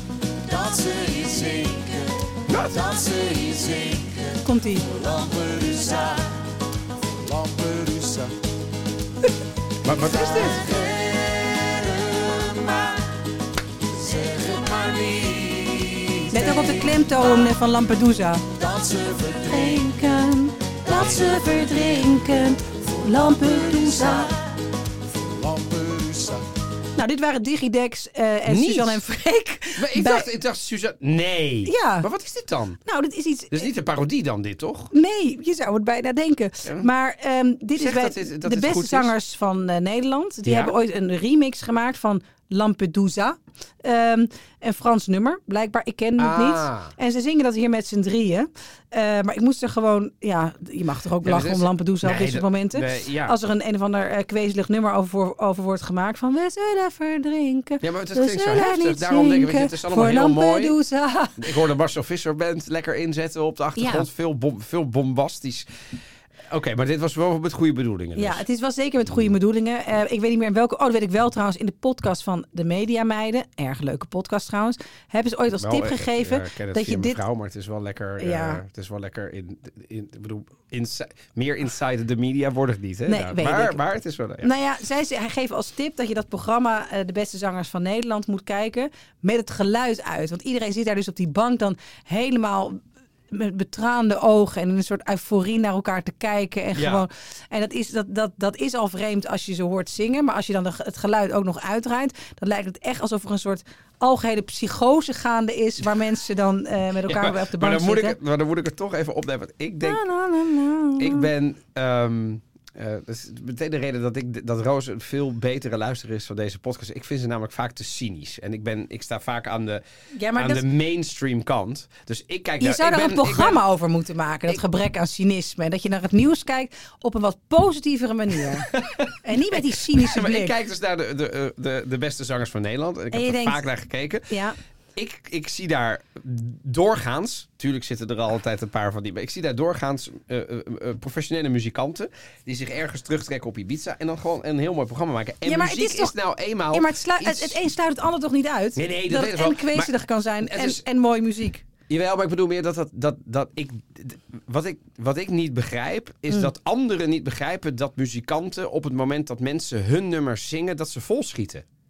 Dat ze hier zinken, dat ze hier zinken. Komt-ie. Lampedusa, Lampedusa. Maar wat is dit? Redden, maar zeg het maar niet. Let ook op de klemtoon eh, van Lampedusa. Dat ze verdrinken, Drinken, dat ze verdrinken voor Lampedusa. Lampedusa. Nou, dit waren Digidex eh, en Niet. Suzanne en Freek. Maar Ik Bij- dacht, ik dacht Suzanne... Nee! Ja. Maar wat is dit dan? Nou, dit is iets... Dit is niet een parodie dan, dit, toch? Nee, je zou het bijna denken. Maar ehm, dit Zeg is bij dat dit- dat de dit beste goed is. zangers van eh, Nederland. Die Ja. hebben ooit een remix gemaakt van Lampedusa. Ehm, een Frans nummer, blijkbaar. Ik ken het Ah. niet. En ze zingen dat hier met z'n drieën. Eh, maar ik moest er gewoon... Ja, je mag er ook Ja, lachen dit is- om Lampedusa op Nee, dit soort dat- momenten. nee, ja. Als er een, een of ander eh, kwezelig nummer over, voor- over wordt gemaakt van... We zullen verdrinken, Ja, maar het we klinkt zo zullen heftig. niet Daarom denk ik, weet je, zinken het is allemaal heel voor mooi. Lampedusa. Ik hoorde Marcel Visser Band lekker inzetten op de achtergrond. Veel, bom, veel bombastisch. Oké, maar dit was wel met goede bedoelingen. Ja, dus. het is wel zeker met goede bedoelingen. Eh, ik weet niet meer in welke. Oh, dat weet ik wel trouwens. In de podcast van de Media Meiden. Erg leuke podcast trouwens. Hebben ze ooit als Wel, tip eh, gegeven ja, ik ken het dat je dit. vrouw, maar het is wel lekker. eh, Ja. het is wel lekker in, in ik bedoel, insi- meer inside the media wordt het niet, hè? Nee, Nou, weet maar, ik. maar het is wel. ja. Nou ja, zij, ze- hij geeft als tip dat je dat programma eh, De Beste Zangers van Nederland moet kijken. Met het geluid uit. Want iedereen zit daar dus op die bank dan helemaal met betraande ogen en in een soort euforie naar elkaar te kijken. En, Ja. gewoon, en dat, is, dat, dat, dat is al vreemd als je ze hoort zingen. Maar als je dan de- het geluid ook nog uitdraait, dan lijkt het echt alsof er een soort algehele psychose gaande is. Waar mensen dan eh, met elkaar maar, op de maar bank dan moet zitten. ik, Nou, het- maar dan moet ik het toch even opnemen. Want ik denk, Na, na, na, na. ik ben. ehm eh, dat is meteen de reden dat ik d- dat Roos een veel betere luisteraar is van deze podcast. Ik vind ze namelijk vaak te cynisch. En ik, ben, ik sta vaak aan de, Ja, maar aan dat- de mainstream kant. Dus ik kijk Je naar- zou ik daar ben- een ik ben- programma over moeten maken. Dat gebrek aan cynisme. En dat je naar het nieuws kijkt op een wat positievere manier. en niet met die cynische Ja, maar blik. ik kijk dus naar de, de, eh, de, de beste zangers van Nederland. Ik En heb je er denkt- vaak naar gekeken. Ja. Ik, ik zie daar doorgaans, tuurlijk zitten er altijd een paar van die, maar ik zie daar doorgaans eh, eh, eh, professionele muzikanten die zich ergens terugtrekken op Ibiza en dan gewoon een heel mooi programma maken. En Ja, maar het muziek is toch- nou eenmaal. Ja, maar het, sluit, het, iets- het een sluit het ander toch niet uit? Nee, nee, dat dat weet het ik wel. en kwezelig Maar kan zijn het en, is- en mooie muziek. Jawel, maar ik bedoel meer dat, dat, dat, dat ik, d- wat ik. Wat ik niet begrijp, is Hmm. dat anderen niet begrijpen dat muzikanten op het moment dat mensen hun nummers zingen, dat ze volschieten.